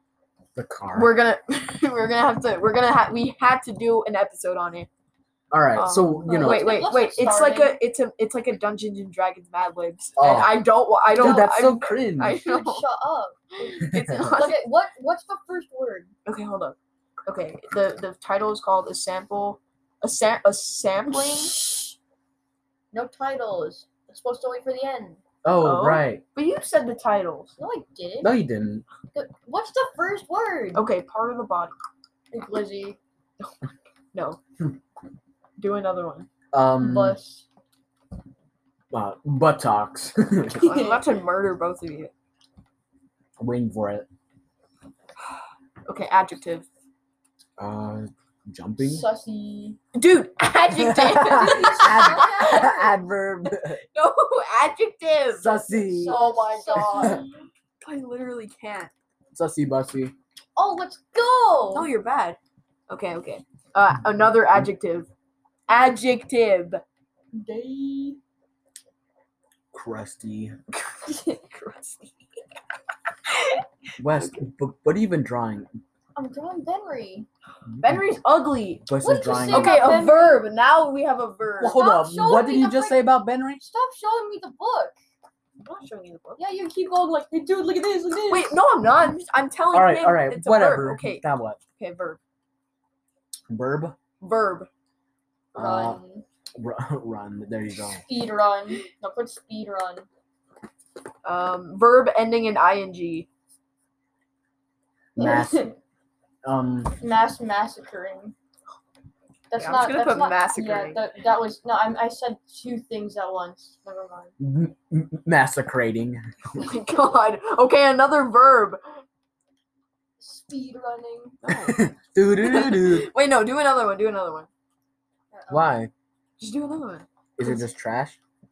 the car. we're gonna we're gonna have to we're gonna ha- we had to do an episode on it. All right, so Um, you know, wait, wait, Let's wait! get It's like a started. it's a it's like a Dungeons and Dragons Mad Libs, Oh. and I don't wa- I don't dude, that's I'm, so cringe. I Dude, know. shut up. It's not, Okay, what what's the first word? okay, hold up. Okay, the the title is called a sample, a sam a sampling. No titles. I'm supposed to wait for the end. oh, Oh. right. But you said the titles. No, I didn't. No, you didn't. The- What's the first word? Okay, part of the body. Like Lizzie. No. Do another one. Mm. Um, Bus. uh, buttocks. I'm about to murder both of you. Waiting for it. Okay, adjective. Uh, jumping. Sussy. Dude, adjective. Ad- adverb. no, adjective. Sussy. Oh my god. I literally can't. Sussy bussy. oh, let's go. No, you're bad. Okay, okay. Uh, another adjective. Adjective. day. Crusty. Crusty. West. But what are you even drawing? I'm drawing Benry. Benry's ugly. West What is did you drawing. say? Okay, a Benry. verb. Now we have a verb. Well, hold Stop up. showing What me did you the just frick- say about Benry? Stop showing me the book. I'm not showing you the book. Yeah, you keep going like, hey, dude, look at this, look at this. Wait, no, I'm not. I'm, just, I'm telling All right, him all right, it's a whatever. verb. Okay, Now what? okay, verb. Verb. Verb. Uh, Run. ru- run. There you go. Speed run. No, put speed run. Um, verb ending in ing. Mass. Um. Mass massacring. That's Yeah, I'm just not. gonna that's put not, massacring. Yeah, that, that was no. I, I said two things at once. Never mind. m- m- massacrating. Oh my god. Okay, another verb. Speed running. Doo-doo-doo-doo. Wait, no, do another one. Do another one. Uh-uh. Why? Just do another one. Is it just trash?